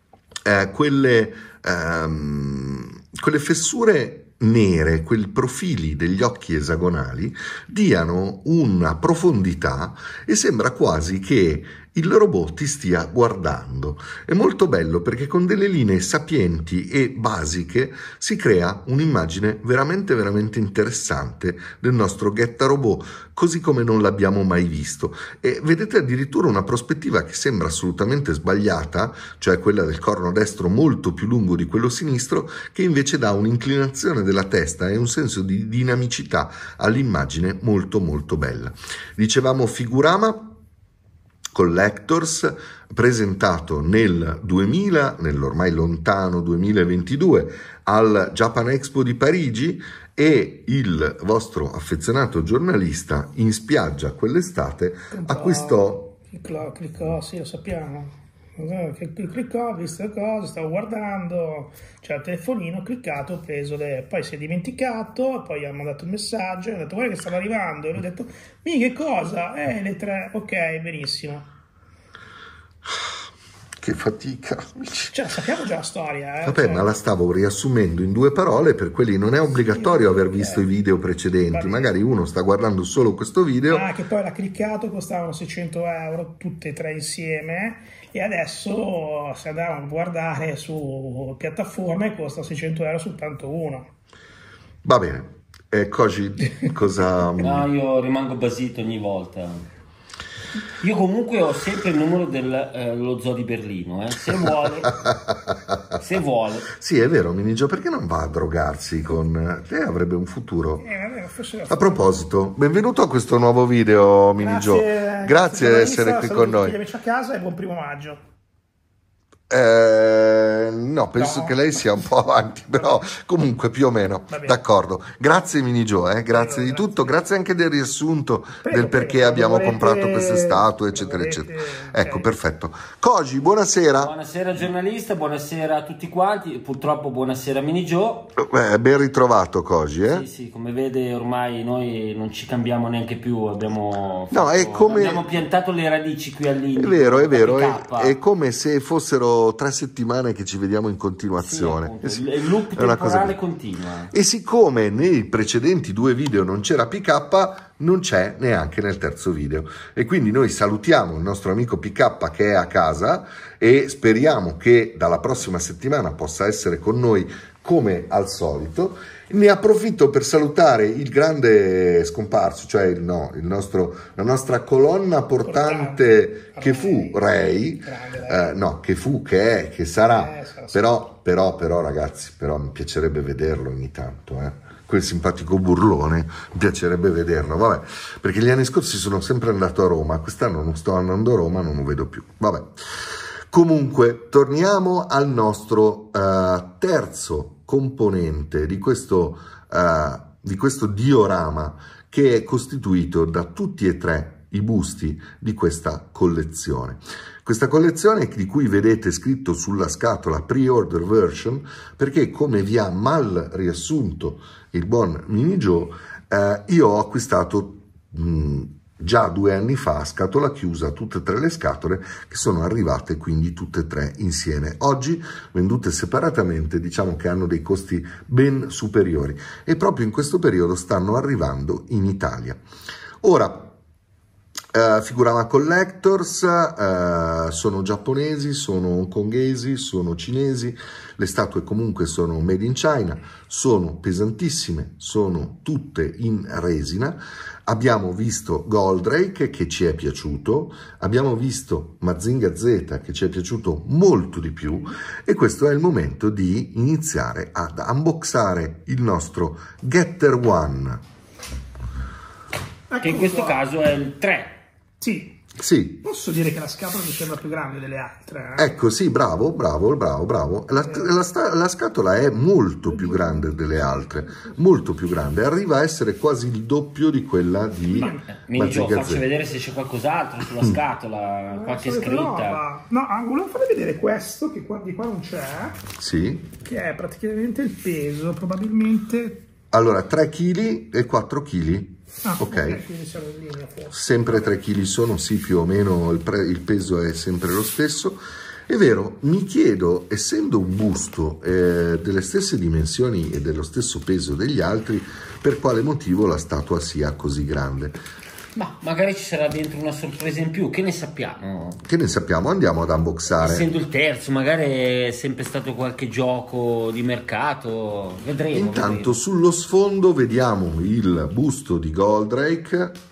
eh, quelle, ehm, quelle fessure nere, quei profili degli occhi esagonali, diano una profondità e sembra quasi che il robot ti stia guardando. È molto bello perché con delle linee sapienti e basiche si crea un'immagine veramente veramente interessante del nostro Getta Robot, così come non l'abbiamo mai visto. E vedete addirittura una prospettiva che sembra assolutamente sbagliata, cioè quella del corno destro molto più lungo di quello sinistro, che invece dà un'inclinazione della testa e un senso di dinamicità all'immagine molto molto bella. Dicevamo Figurama Collectors presentato nel 2000, nell'ormai lontano 2022, al Japan Expo di Parigi e il vostro affezionato giornalista in spiaggia quell'estate acquistò... Cliccò, cliccò, sì, lo sappiamo. Che cliccò, visto le cose, stavo guardando, c'era il telefonino, ho cliccato, ho preso le... poi si è dimenticato, poi ha mandato il messaggio, ho detto guarda che stava arrivando, e lui ha detto mi che cosa? Eh, le tre, ok, benissimo. Che fatica. Cioè, sappiamo già la storia. Eh? Vabbè, cioè... ma la stavo riassumendo in due parole, per quelli non è obbligatorio sì, aver visto okay. i video precedenti. Magari uno sta guardando solo questo video. Ah, che poi l'ha cliccato, costavano 600 euro tutte e tre insieme. E adesso se andavano a guardare su piattaforme costa 600 euro soltanto uno. Va bene. E Koji, cosa... no, io rimango basito ogni volta. Io comunque ho sempre il numero dello eh, zoo di Berlino, eh. se vuole. se vuole. Sì, è vero, Minigio, perché non va a drogarsi con... Lei avrebbe un futuro. Eh, a proposito, benvenuto a questo nuovo video, Minigio. Grazie, grazie di essere qui con noi. Amici a casa e buon primo maggio. Eh, no, penso no. che lei sia un po' avanti, però comunque più o meno. D'accordo. Grazie Minigio, eh? grazie di tutto, grazie anche del riassunto prego, del perché prego, abbiamo volete, comprato queste statue, eccetera, volete, eccetera. Ecco, okay. perfetto. Koji, buonasera. Buonasera giornalista, buonasera a tutti quanti, purtroppo buonasera Minigio. Eh, ben ritrovato Koji, eh? Sì, sì, come vede ormai noi non ci cambiamo neanche più, abbiamo, fatto, no, è come... abbiamo piantato le radici qui all'India. È vero, è vero, è, è come se fossero tre settimane che ci vediamo in continuazione. Sì, il loop temporale continua. E siccome nei precedenti due video non c'era PK, non c'è neanche nel terzo video. E quindi noi salutiamo il nostro amico PK che è a casa e speriamo che dalla prossima settimana possa essere con noi come al solito ne approfitto per salutare il grande scomparso, cioè il, no, il nostro, la nostra colonna portante che fu Ray, eh, no, che fu, che è, che sarà, eh, però, però, però ragazzi, però mi piacerebbe vederlo ogni tanto, eh. Quel simpatico burlone, mi piacerebbe vederlo, vabbè, perché gli anni scorsi sono sempre andato a Roma, quest'anno non sto andando a Roma, non lo vedo più, vabbè. Comunque, torniamo al nostro uh, terzo componente di questo, uh, di questo diorama che è costituito da tutti e tre i busti di questa collezione. Questa collezione di cui vedete scritto sulla scatola pre-order version perché come vi ha mal riassunto il buon Mini Joe eh, io ho acquistato mh, già due anni fa, scatola chiusa, tutte e tre le scatole che sono arrivate quindi tutte e tre insieme. Oggi vendute separatamente diciamo che hanno dei costi ben superiori e proprio in questo periodo stanno arrivando in Italia. Ora, Uh, Figurama Collectors uh, sono giapponesi, sono hongkonghesi, sono cinesi, le statue comunque sono made in China, sono pesantissime, sono tutte in resina. Abbiamo visto Goldrake che ci è piaciuto, abbiamo visto Mazinga Z che ci è piaciuto molto di più e questo è il momento di iniziare ad unboxare il nostro Getter One. Che in questo caso è il 3 sì. Sì. Posso dire che la scatola mi sembra più grande delle altre? Eh? Ecco, sì, bravo, bravo, bravo, bravo. La, la, la, scatola è molto più grande delle altre, molto più grande. Arriva a essere quasi il doppio di quella di Ma, Mi dico, faccio vedere se c'è qualcos'altro sulla mm. scatola, mm. qualche scritta. Roba. No, ah, volevo farvi vedere questo, che qua, di qua non c'è. Sì. Che è praticamente il peso, probabilmente... Allora, 3 kg e 4 kg. Ah, ok, sempre 3 kg sono, sì più o meno il, pre, il, peso è sempre lo stesso. È vero, mi chiedo, essendo un busto eh, delle stesse dimensioni e dello stesso peso degli altri, per quale motivo la statua sia così grande. Ma magari ci sarà dentro una sorpresa in più, che ne sappiamo? Che ne sappiamo? Andiamo ad unboxare. Essendo il terzo, magari è sempre stato qualche gioco di mercato, vedremo. Intanto vedremo. sullo sfondo vediamo il busto di Goldrake